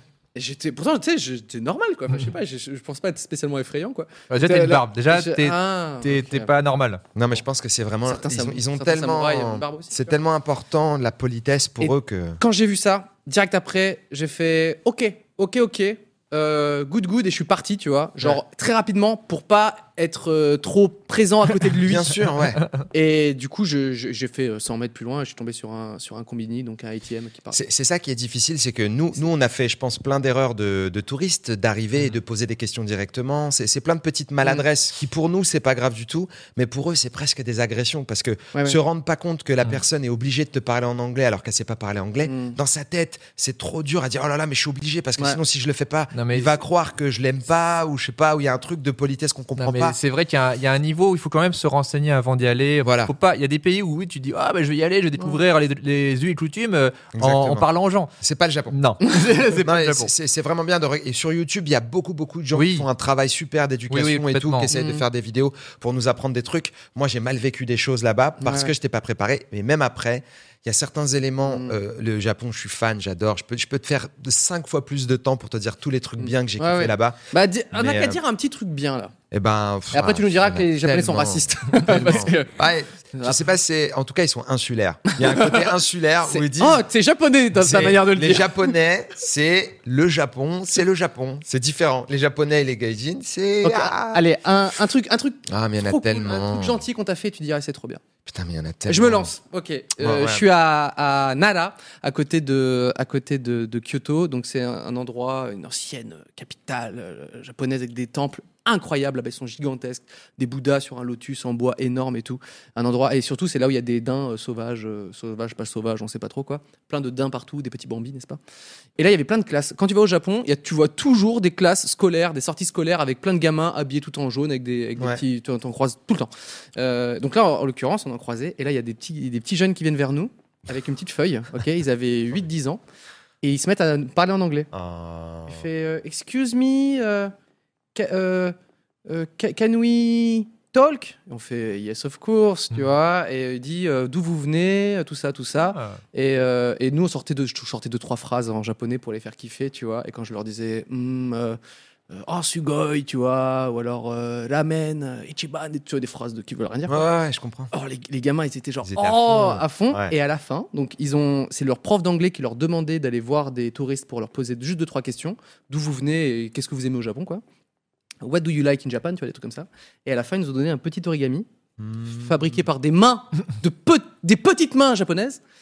Et j'étais, pourtant, tu sais, j'étais normal, quoi. Enfin, je sais pas, je, je pense pas être spécialement effrayant, quoi. Déjà, T'es t'as une là- barbe. Déjà, Je- t'es Ah, t'es- ok. t'es pas normal. Non, mais je pense que c'est vraiment. Certains Ils ont, samou- ils ont certains tellement. samouraïs ont une euh, barbe aussi, tu C'est vois. tellement important la politesse pour Et- eux que. Quand j'ai vu ça, direct après, j'ai fait ok, ok, ok, euh, good, good, et je suis parti, tu vois. Genre, très rapidement, pour pas être euh, trop présent à côté de lui. Bien sûr, ouais. Et du coup, je- je- j'ai fait euh, 100 mètres plus loin, et je suis tombé sur un, sur un combini, donc un ATM qui parle. Ah. C'est c'est ça qui est difficile, c'est que nous, nous, on a fait, je pense, plein d'erreurs de, de touristes, d'arriver et de poser des questions directement. C'est c'est plein de petites maladresses qui, pour nous, c'est pas grave du tout, mais pour eux, c'est presque des agressions parce que Ouais, ouais. se rendre pas compte que la personne est obligée de te parler en anglais alors qu'elle sait pas parler anglais. Mm. Dans sa tête, c'est trop dur à dire. Oh là là, mais je suis obligé parce que Ouais. sinon, si je le fais pas, Non, mais il va croire que je l'aime pas ou je sais pas, ou il y a un truc de politesse qu'on Non, comprend mais pas. c'est vrai qu'il y, a un- il y a un niveau où il faut quand même se renseigner avant d'y aller. Voilà. Faut pas. Il y a des pays où oui, tu dis ah ben je vais y aller, je vais découvrir les, les us et coutumes euh, en, Exactement. en parlant aux gens. C'est pas le Japon. Non, c'est Non, pas le mais Japon. c'est- C'est vraiment bien. De... re- Et sur YouTube, il y a beaucoup, beaucoup de gens Oui. qui font un travail super d'éducation Oui, oui, et tout, complètement. qui essayent Mm. de faire des vidéos pour nous apprendre des trucs. Moi, j'ai mal vécu des choses là-bas parce Ouais. que je n'étais pas préparé. Mais même après, il y a certains éléments. Mm. euh, le Japon, je suis fan, j'adore. Je peux, je peux te faire de cinq fois plus de temps pour te dire tous les trucs bien que j'ai Mm. Ouais, kiffé ouais. là-bas. Bah, di- on a Mais, qu'à euh, dire un petit truc bien, là. Et ben. pff, Et après, ah, tu nous diras il y que en a les Japonais sont tellement. racistes. Parce que. Ouais, je sais pas, c'est. En tout cas, ils sont insulaires. Il y a un côté insulaire où ils disent. Oh, c'est japonais dans sa Ah, C'est- manière de le les dire. Japonais, c'est le Japon, c'est le Japon. C'est différent. Les Japonais et les Gaijin, c'est. Ok, Ah, Allez, un, un truc, un truc, Ah, mais il y en trop a cool, un tellement. truc gentil qu'on t'a fait, tu dirais c'est trop bien. Putain, mais il y en a tellement. Je me lance. Ok, Euh, Ouais, ouais. je suis à, à Nara, à côté de, à côté de, de Kyoto. Donc c'est un, un endroit, une ancienne capitale euh, japonaise avec des temples incroyables, ils sont gigantesques, des bouddhas sur un lotus en bois énorme et tout. Un endroit et surtout c'est là où il y a des daims euh, sauvages, euh, sauvages pas sauvages, on sait pas trop quoi. Plein de daims partout, des petits bambis, n'est-ce pas Et là il y avait plein de classes. Quand tu vas au Japon, il y a, tu vois toujours des classes scolaires, des sorties scolaires avec plein de gamins habillés tout en jaune avec des, avec des Ouais. petits, tu en t'en croises tout le temps. Euh, donc là, en, en l'occurrence, on en croisait. Et là, il y a des petits, des petits jeunes qui viennent vers nous avec une petite feuille. Ok, ils avaient 8-10 ans et ils se mettent à nous parler en anglais. Oh. Il fait euh, Excuse me, euh, ca- euh, euh, ca- can we talk Et On fait Yes, of course, tu vois. Et il dit euh, D'où vous venez Tout ça, tout ça. Ah. Et, euh, et nous, on sortait deux, je sortais deux, trois phrases en japonais pour les faire kiffer, tu vois. Et quand je leur disais, Hmm, euh, euh, oh, sugoi, tu vois, ou alors euh, ramen, euh, ichiban, tu vois, des phrases de, qui veulent rien dire. Ouais, ouais, ouais, je comprends. Oh, les, les gamins, ils étaient genre Ils étaient à oh, fond. à fond. Ouais. Et à la fin, donc ils ont, c'est leur prof d'anglais qui leur demandait d'aller voir des touristes pour leur poser juste deux trois questions. D'où vous venez et qu'est-ce que vous aimez au Japon, quoi. What do you like in Japan, tu vois des trucs comme ça. Et à la fin, ils nous ont donné un petit origami Hmm. fabriqué par des mains de pe- des petites mains japonaises